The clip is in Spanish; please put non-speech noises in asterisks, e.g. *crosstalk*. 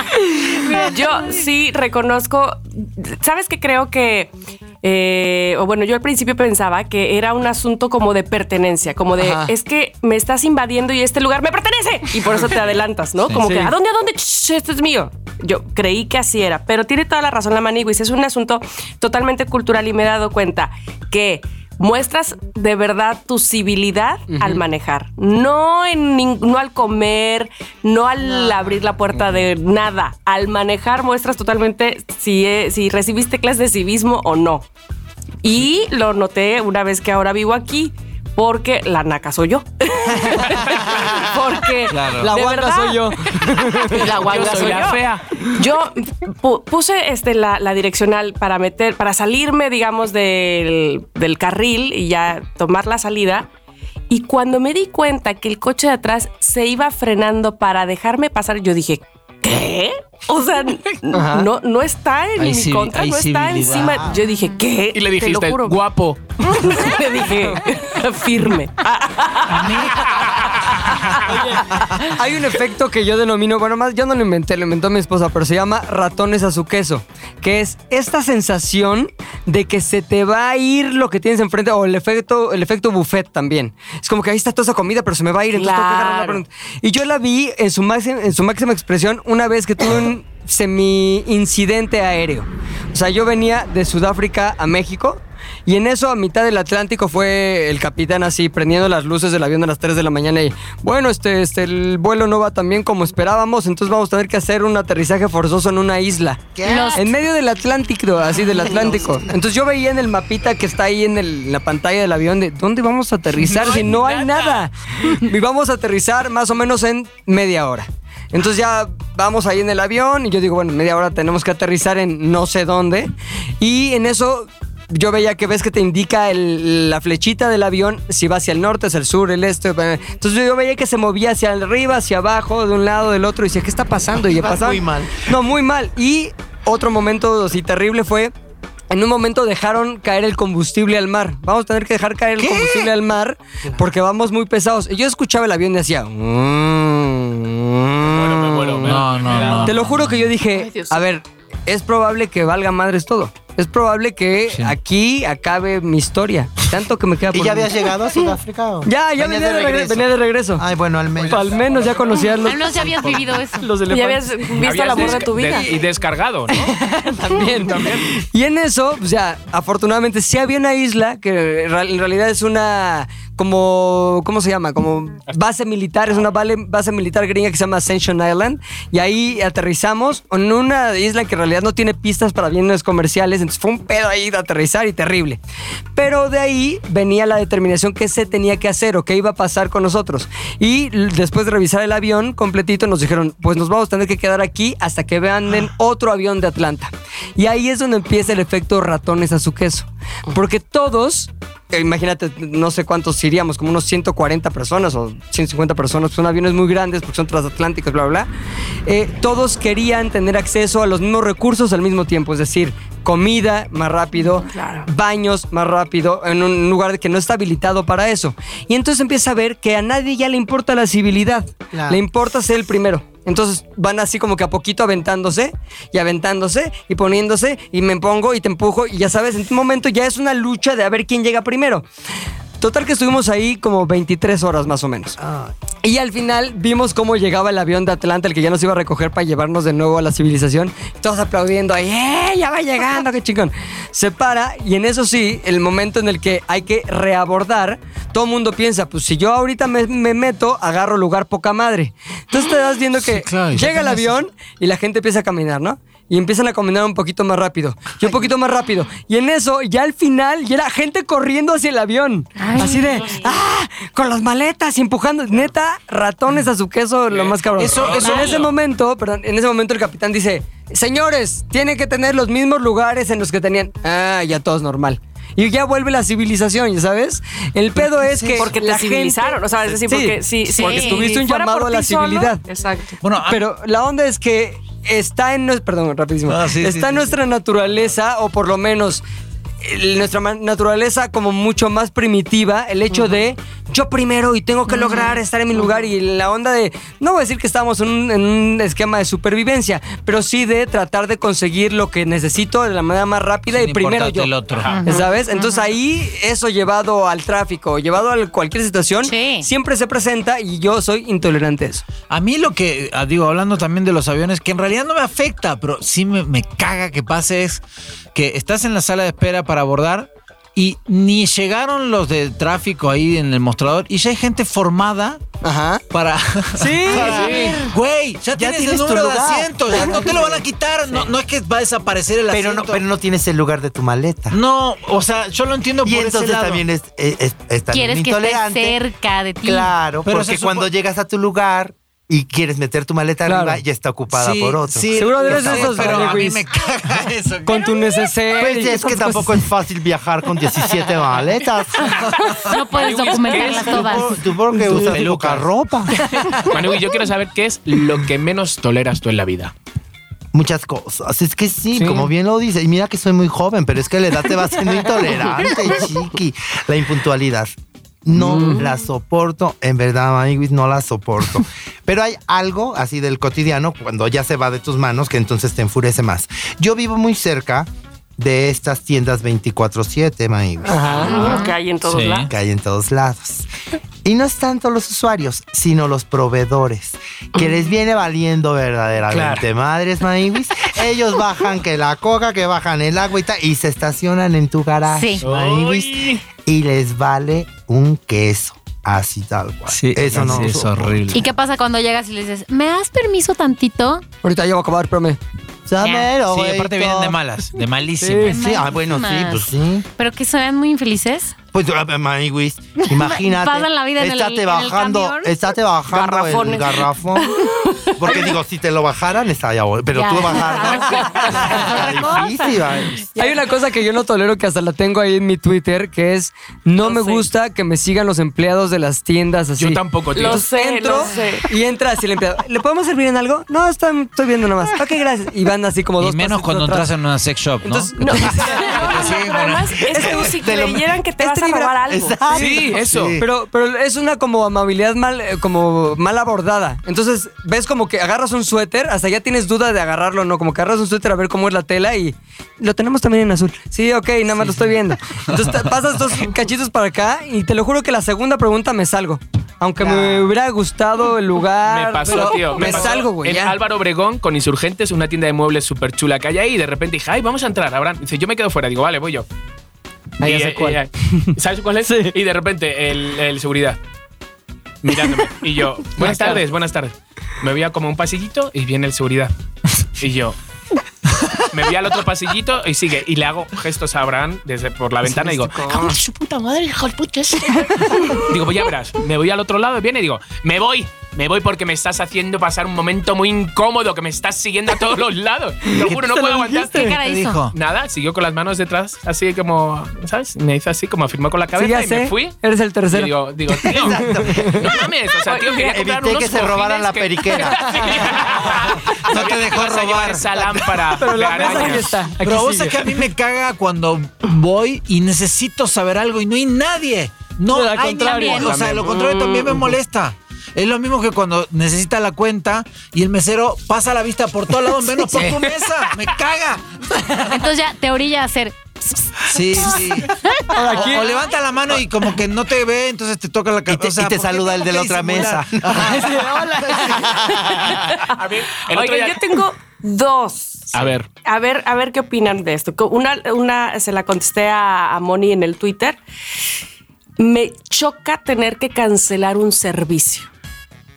Mira, yo sí reconozco, ¿sabes qué creo que... eh, o bueno, yo al principio pensaba que era un asunto como de pertenencia, como de Ajá. es que me estás invadiendo y este lugar me pertenece y por eso te adelantas, ¿no? como Sí. que a dónde, a dónde, Shh, esto es mío. Yo creí que así era, pero tiene toda la razón la maniguis. Es un asunto totalmente cultural y me he dado cuenta que muestras de verdad tu civilidad al manejar, no en nin- no al comer, no al abrir la puerta de nada, al manejar muestras totalmente si eh, si recibiste clases de civismo o no. Y lo noté una vez que ahora vivo aquí. porque la naca soy yo. *laughs* porque Claro. La de guanga verdad, soy yo. la guanga *laughs* Yo soy soy la yo. fea. Yo pu- puse este, la, la direccional para meter, para salirme, digamos, del, del carril y ya tomar la salida. Y cuando me di cuenta que el coche de atrás se iba frenando para dejarme pasar, yo dije, ¿qué? O *laughs* sea, n- Ajá. no, no está en Hay mi civi- contra, hay no está civilidad. encima. Yo dije, ¿qué? Y le Te lo dijiste, juro. guapo. *laughs* le *laughs* dije, firme. Ah, *laughs* Hay un efecto que yo denomino, bueno, más yo no lo inventé, lo inventó mi esposa, pero se llama ratones a su queso, que es esta sensación de que se te va a ir lo que tienes enfrente, o el efecto, el efecto buffet también. Es como que ahí está toda esa comida, pero se me va a ir, entonces tengo que agarrar la Claro. pronto. Y yo la vi en su, máxima, en su máxima expresión una vez que tuve un semi-incidente aéreo. O sea, yo venía de Sudáfrica a México. Y en eso, a mitad del Atlántico, fue el capitán así, prendiendo las luces del avión a las 3 de la mañana y, bueno, este, este, el vuelo no va tan bien como esperábamos, entonces vamos a tener que hacer un aterrizaje forzoso en una isla. Los- En medio del Atlántico, así del Atlántico. Entonces yo veía en el mapita que está ahí en, el- la pantalla del avión de dónde vamos a aterrizar si no hay nada. Y vamos a aterrizar más o menos en media hora. Entonces ya vamos ahí en el avión y yo digo, bueno, media hora tenemos que aterrizar en no sé dónde. Y en eso yo veía que ves que te indica el- la flechita del avión si va hacia el norte, hacia el sur, el este. eh. Entonces yo veía que se movía hacia arriba, hacia abajo, de un lado, del otro. Y decía, ¿qué está pasando? Y Vas pasaba- muy mal. No, muy mal. Y otro momento así terrible fue... En un momento dejaron caer el combustible al mar. Vamos a tener que dejar caer el combustible al mar porque vamos muy pesados. Y yo escuchaba el avión y decía... "Mm, Bueno, me muero, me- No, no, no. Te lo juro que yo dije, a ver, es probable que valga madres todo. Es probable que Sí. aquí acabe mi historia. Tanto que me queda por ¿Y ya vivir. habías llegado a Sudáfrica? o? Ya, ya Venías venía de, regreso. venía de regreso. Ay, bueno, al menos. Al menos ya conocías los, Al menos ya habías vivido eso. los ya elefantes. habías visto Habías el amor de desca- tu vida. de- y *laughs* descargado, ¿no? también. Y en eso, o sea, afortunadamente sí había una isla que en real- en realidad es una como ¿cómo se llama? Como base militar, es una vale- base militar gringa que se llama Ascension Island y ahí aterrizamos en una isla que en realidad no tiene pistas para aviones comerciales, entonces fue un pedo ahí de aterrizar y terrible. Pero de ahí venía la determinación que se tenía que hacer o qué iba a pasar con nosotros. Y l- después de revisar el avión completito nos dijeron, pues nos vamos a tener que quedar aquí hasta que vean en otro avión de Atlanta. Y ahí es donde empieza el efecto ratones a su queso. Porque todos, eh, imagínate, no sé cuántos iríamos, como unos 140 personas o 150 personas, pues son aviones muy grandes porque son transatlánticos, bla, bla. bla. Eh, todos querían tener acceso a los mismos recursos al mismo tiempo, es decir, comida más rápido, Claro. baños más rápido, en un lugar que no está habilitado para eso. Y entonces empieza a ver que a nadie ya le importa la civilidad, Claro. le importa ser el primero. Entonces van así como que a poquito aventándose y aventándose y poniéndose y me pongo y te empujo y ya sabes, en un momento ya es una lucha de a ver quién llega primero. Total que estuvimos ahí como 23 horas más o menos. Y al final vimos cómo llegaba el avión de Atlanta, el que ya nos iba a recoger para llevarnos de nuevo a la civilización. Todos aplaudiendo ahí, ¡eh! Ya va llegando, qué chingón. Se para y en eso sí, el momento en el que hay que reabordar, todo el mundo piensa, pues si yo ahorita me, me meto, agarro lugar poca madre. Entonces te das viendo que claro, y ya llega el tenías- avión y la gente empieza a caminar, ¿no? Y empiezan a caminar un poquito más rápido. Y un poquito más rápido. Y en eso, ya al final, ya era gente corriendo hacia el avión. así de, ¡ah! Con las maletas y empujando. Neta, ratones a su queso, lo más cabrón. Eso- Y en ese momento, perdón, en ese momento el capitán dice, señores, tienen que tener los mismos lugares en los que tenían. Ah, ya todo es normal. Y ya vuelve la civilización, ¿ya sabes? El pedo es que. Porque te la gente- civilizaron, o sea, es decir, Sí, porque si, si- porque si tuviste un fuera llamado por a la ti solo, civilidad. Exacto. Bueno, a- Pero la onda es que está en nuestra. Perdón, rapidísimo. Ah, sí, está sí, en sí. nuestra naturaleza, o por lo menos el- nuestra ma- naturaleza como mucho más primitiva, el hecho de yo primero y tengo que lograr estar en mi lugar. Y la onda de. No voy a decir que estamos en un, en un esquema de supervivencia, pero sí de tratar de conseguir lo que necesito de la manera más rápida sin y primero importarte yo. el otro. ¿Sabes? Entonces ahí eso llevado al tráfico, llevado a cualquier situación, Sí. siempre se presenta y yo soy intolerante a eso. A mí lo que, ah, digo, hablando también de los aviones, que en realidad no me afecta, pero sí me, me caga que pase es que estás en la sala de espera para abordar Y ni llegaron los de tráfico ahí en el mostrador y ya hay gente formada Ajá. para... Sí. Ah, Güey, ya, tienes, tienes el tu número de lugar. asiento, ya no te lo van a quitar, no, no es que va a desaparecer el Pero no, asiento. pero no tienes el lugar de tu maleta. No, o sea, yo lo entiendo Y por ese entonces lado. también es, es, es- es también Quieres que esté intolerante. cerca de ti. Claro, Pero se porque supo- cuando llegas a tu lugar y quieres meter tu maleta Claro. arriba, ya está ocupada Sí, por otro. sí, Seguro lo eres de sé, esos pero a mí maniquís. me caga *laughs* eso. Con tu necesidad. Pues es que tampoco es fácil viajar con 17 maletas. No puedes documentarlas Tú todas. por- Tú porque usas tu pelucas. poca ropa. Manu, y yo quiero saber qué es lo que menos toleras tú en la vida. Muchas cosas. Es que sí, Sí. como bien lo dice. Y mira que soy muy joven, pero es que la edad te va haciendo intolerante, chiqui. La impuntualidad. No la soporto, en verdad, amiguis, no la soporto. Pero hay algo así del cotidiano, cuando ya se va de tus manos, que entonces te enfurece más. Yo vivo muy cerca de estas tiendas 24-7, amiguis. Lo que hay en todos Ah. Sí. lados. que hay en todos lados. Y no es tanto los usuarios, sino los proveedores, que les viene valiendo verdaderamente madres, Maywis. Ellos bajan que la coca, que bajan el agua y tal, y se estacionan en tu garaje, Sí. maíbis, Ay. y les vale un queso, así tal cual. Eso no es soporto. horrible. ¿Y qué pasa cuando llegas y le dices, ¿me das permiso tantito? Ahorita ya voy a acabar, prome. Samero, Sí, güey, aparte vienen de to- malas, de malísimas. Sí, ah, bueno, sí, pues sí. Pero que sean muy infelices. Pues, ah, Maywis, *laughs* imagínate. Pasan la vida en el- en estate el bajando, camión. estate bajando Garrafones. el garrafón. Porque digo, si te lo bajaran, está ya, bueno, pero Ya. tú *laughs* bajar. Otra cosa. ¿no? difícil, ¿eh? Maywis. Hay una cosa que yo no tolero que hasta la tengo ahí en mi Twitter, que es no Lo me sé. gusta que me sigan los empleados de las tiendas así. Yo tampoco, tío. Lo sé, Entro lo sé. y entra así el empleado. ¿Le podemos servir en algo? No, está- estoy viendo nomás. Ok, gracias. Y van así como dos. Y menos pasitos cuando atrás. entras en una sex shop, ¿no? Entonces, *laughs* Que te- que te siguen con la- Además, es como si te lo- creyeran que te este vas a libro- robar algo. Exacto. Sí, eso. Sí. Pero, pero es una como amabilidad mal, eh, como mal abordada. Entonces, ves como que agarras un suéter, hasta ya tienes duda de agarrarlo o no. Como que agarras un suéter a ver cómo es la tela y lo tenemos también en azul. Sí, ok, nada más lo estoy viendo. *laughs* Entonces, te- pasas dos cachitos para acá y te lo juro que la segunda pregunta me salgo. Aunque me hubiera gustado el lugar. Me pasó, pero tío. Me, pasó salgo, güey. En ya. Álvaro Obregón, con Insurgentes, una tienda de muebles súper chula que hay ahí. Y de repente dije, ay, vamos a entrar, Abraham. Dice, yo me quedo fuera. Digo, vale, voy yo. Ah, Y- ya sé y- cuál. y- ¿Sabes *laughs* cuál es? Y de repente, el, el seguridad. Mirándome. *laughs* Y yo, buenas tardes, buenas tardes. Me voy a como un pasillito y viene el seguridad. Y yo... Me voy al otro pasillito y sigue. Y le hago gestos a Abraham desde por la ventana y digo, "Cago en su puta madre, hijo de puta ese". Digo, pues ya verás. Me voy al otro lado y viene y digo, me voy. Me voy porque me estás haciendo pasar un momento muy incómodo, que me estás siguiendo a todos los lados. Te lo juro, no puedo aguantar. ¿Qué cara Te hizo? dijo. Nada, siguió con las manos detrás, así como, ¿sabes? Me hizo así, como afirmó con la Sí, cabeza ya y sé. me fui. Eres el Y tercero. digo, digo, tío, no mames, o sea, tío, quería comprar Evité unos que se cojines robaran la que- *laughs* periquera. Sí. No te Sabía que dejó ibas a llevar robar. esa lámpara Pero de la mesa araña. aquí está. Aquí Pero vos sigue. sabés que a mí me caga cuando voy y necesito saber algo y no hay nadie. No, No, al hay contrario. nadie. O sea, lo contrario también me molesta. Es lo mismo que cuando necesita la cuenta y el mesero pasa la vista por todos lados menos por tu mesa. Me caga. Entonces ya te orilla a hacer. Sí, sí. Ahora, ¿quién- O, o levanta la mano y como que no te ve, entonces te toca la Y te, cabeza. y te saluda el de la otra mesa. *laughs* Este, A ver, el otro Oigan, día- yo tengo dos. A ver. A ver, a ver qué opinan de esto. Una, una se la contesté a, a Moni en el Twitter. Me choca tener que cancelar un servicio.